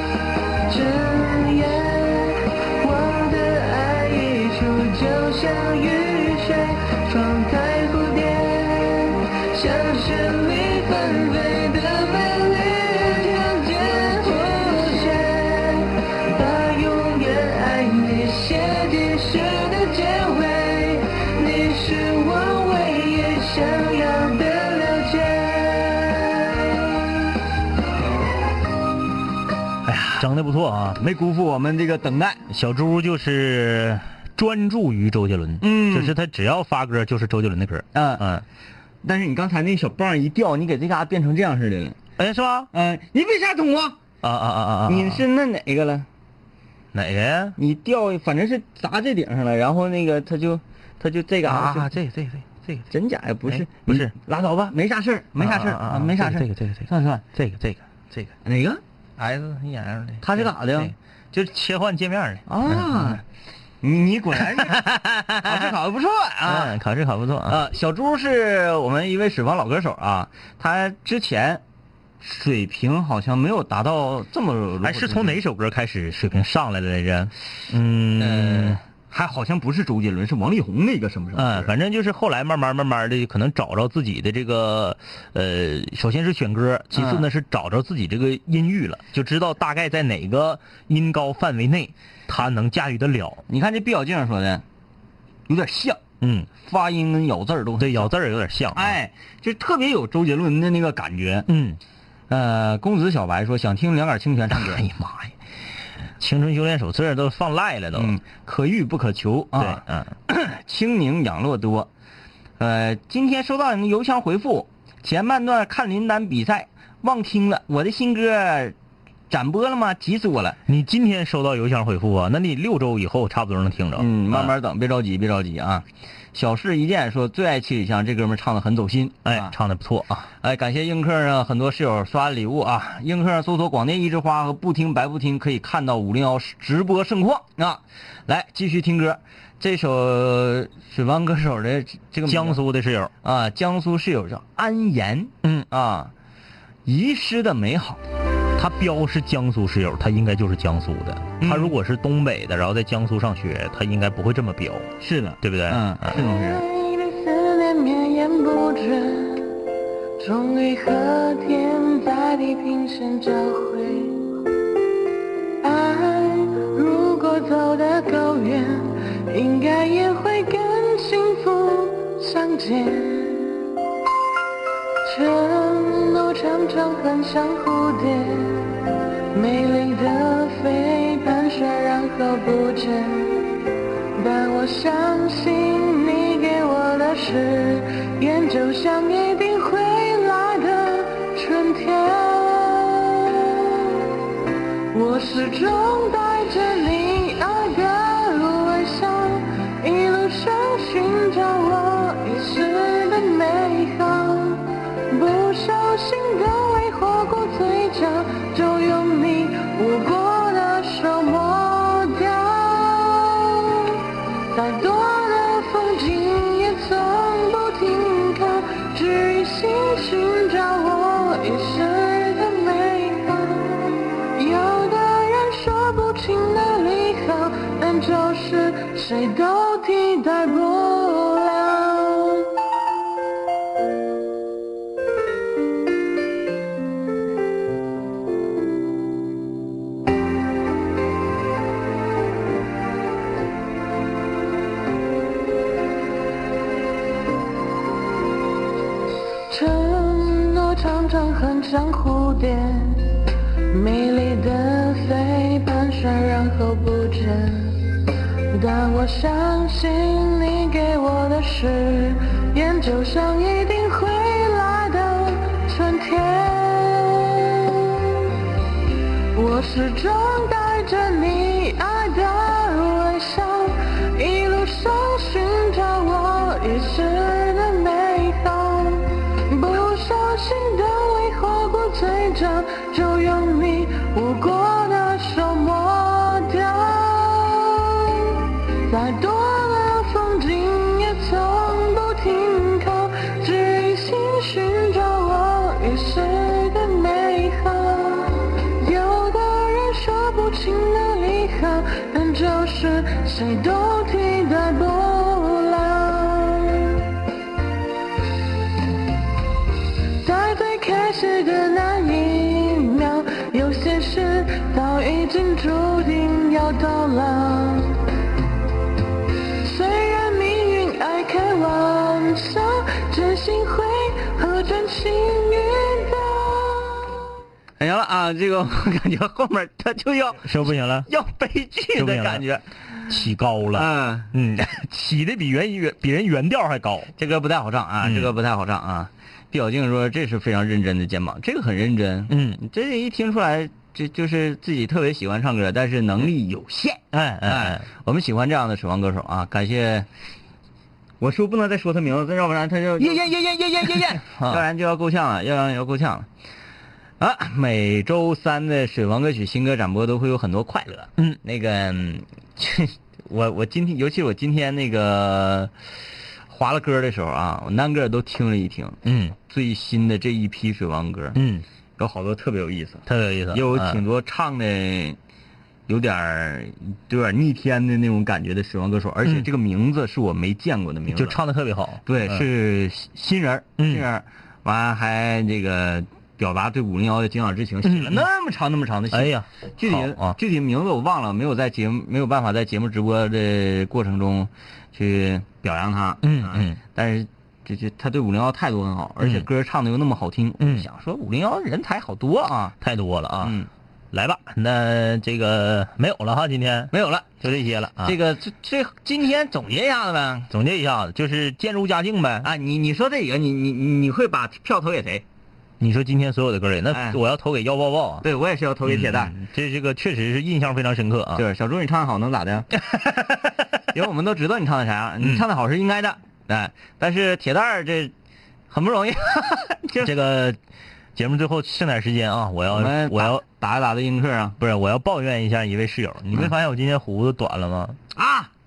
整夜，我的爱溢出，就像雨水，窗台蝴蝶，像是里纷飞的美丽条件弧线，把永远爱你写进诗的结尾，你是我唯整的不错啊。没辜负我们这个等待。小猪就是专注于周杰伦，嗯就是他只要发歌就是周杰伦的歌，嗯嗯，但是你刚才那小棒一掉，你给这嘎变成这样似的了。哎是吧？嗯、你为啥捅我？啊啊啊啊啊！你是那哪个了？哪个呀？你掉，反正是砸这顶上了，然后那个他就他就这嘎、啊，这个这个这个这真假呀？不是哎不是你拉倒吧，没啥事儿，没啥事儿啊啊啊啊没啥事儿。这个这个这个算算这个这个这个哪个 S E L 的，他是干啥的呀这个？就是切换界面的。啊？你你果 然是考试考的不错啊。嗯，考试考不错啊。啊，小猪是我们一位沈方老歌手啊，他之前水平好像没有达到这么，哎，是从哪？首歌开始水平上来的来着？嗯呃，还好像不是周杰伦，是王力宏那个什么什么歌。嗯，反正就是后来慢慢慢慢的，可能找着自己的这个，呃，首先是选歌，其次呢嗯是找着自己这个音域了，就知道大概在哪个音高范围内他能驾驭得了。你看这毕小静说的，有点像，嗯，发音跟咬字儿都对，咬字儿有点像。，啊哎，就特别有周杰伦的那个感觉。嗯，呃，公子小白说想听两杆清泉唱歌哎，呀妈呀，青春修炼手册都放赖了都。嗯，可遇不可求对啊，。嗯，清宁养乐多，呃，今天收到你们邮箱回复，前半段看林丹比赛忘听了，我的新歌展播了吗？急死我了。你今天收到邮箱回复啊？那你六周以后差不多能听着。嗯，慢啊。慢等，别着急，别着急啊。小事一件说最爱七里香，这哥们儿唱的很走心，哎啊，唱的不错啊。哎，感谢映客呢，很多室友刷礼物啊！映客搜索“广电一枝花”和“不听白不听”，可以看到五零幺直播盛况啊！来，继续听歌，这首水王歌手的这个名字江苏的室友，啊，江苏室友叫安岩，嗯啊，遗失的美好，他标是江苏室友，他应该就是江苏的。嗯他如果是东北的，然后在江苏上学，他应该不会这么标，是的，对不啊嗯，是这对？么回事。一杯思念绵延不绝，终于和天在地平线交汇。爱如果走得够远，应该也会跟幸福相见。承诺常常很像蝴蝶，美丽的飞盘旋，然后不见。但我相信你给我的誓言，就像一定会来的春天。我始终带着你爱的微笑，一路上寻找我遗失的美好。不小心的微火过嘴角，就用你握过的手抹掉。再多的风景也从不停靠，只一心寻找我遗失的美好。有的人说不清哪里好，但就是谁都替代不了。承诺常常很像蝴蝶，美丽的飞盘旋然后不见。但我相信你给我的誓言，就像一定会来的春天。我始终带着你爱的微笑，一路上寻找我遗失的美好。不小心的微火过嘴角，就用你握过的手抹掉。再多的风景也从不停靠，只一心寻找我遗失的美好。有的人说不清哪里好，但就是谁都替代不了。在最开始的那一秒，有些事早已经注定要到老。虽然命运爱开玩笑，真心会和真心遇到。哎呀啊，这个我感觉后面他就要是不是不行了？要悲剧就不的行了感觉，起高了，嗯，嗯， 起的比原原比人原调还高。这歌不太好唱啊，嗯这歌不太好唱啊。毕小静说这是非常认真的肩膀，这个很认真，嗯，你这一听出来，这就是自己特别喜欢唱歌，但是能力有限。哎哎哎哎，，我们喜欢这样的水王歌手啊，感谢。我说不能再说他名字，要不然他就啊耶耶耶耶耶耶 耶耶！要然就要够呛了，要然要够呛了。啊，每周三的水王歌曲新歌展播都会有很多快乐。嗯，那个， 嗯我我今天，尤其是我今天那个划了歌的时候啊，我单个都听了一听。嗯最新的这一批水王歌，嗯，有好多特别有意思，特别有意思，有嗯挺多唱的有点儿有点儿逆天的那种感觉的水王歌手，而且嗯这个名字是我没见过的名字，就唱的特别好。对，嗯是新人儿，嗯新人儿，完还这个表达对五零幺的敬仰之情，写了那么长那么长的信。嗯哎呀，具体好啊具体名字我忘了，没有在节目没有办法在节目直播的过程中去表扬他。嗯啊嗯，但是这这他对五零幺态度很好，而且嗯歌唱的又那么好听，我嗯就想说五零幺人才好多啊。太多了啊！嗯，来吧，那这个没有了哈，今天没有了，就这些了啊。这个这这今天总结一下子呗。总结一下子，就是渐入佳境呗。啊，你你说这个，你你你你会把票投给谁？你说今天所有的歌里，哎那我要投给要抱抱啊，对我也是要投给铁蛋。嗯这这个确实是印象非常深刻啊。就是小猪，你唱的好能咋 的？因为我们都知道你唱的啥样，你嗯唱的好是应该的，哎，但是铁蛋儿这很不 容易，就这个节目最后剩点时间啊，我要我们我要打着打着映客啊嗯不是我要抱怨一下一位室友，你没发现我今天胡子短了吗？啊，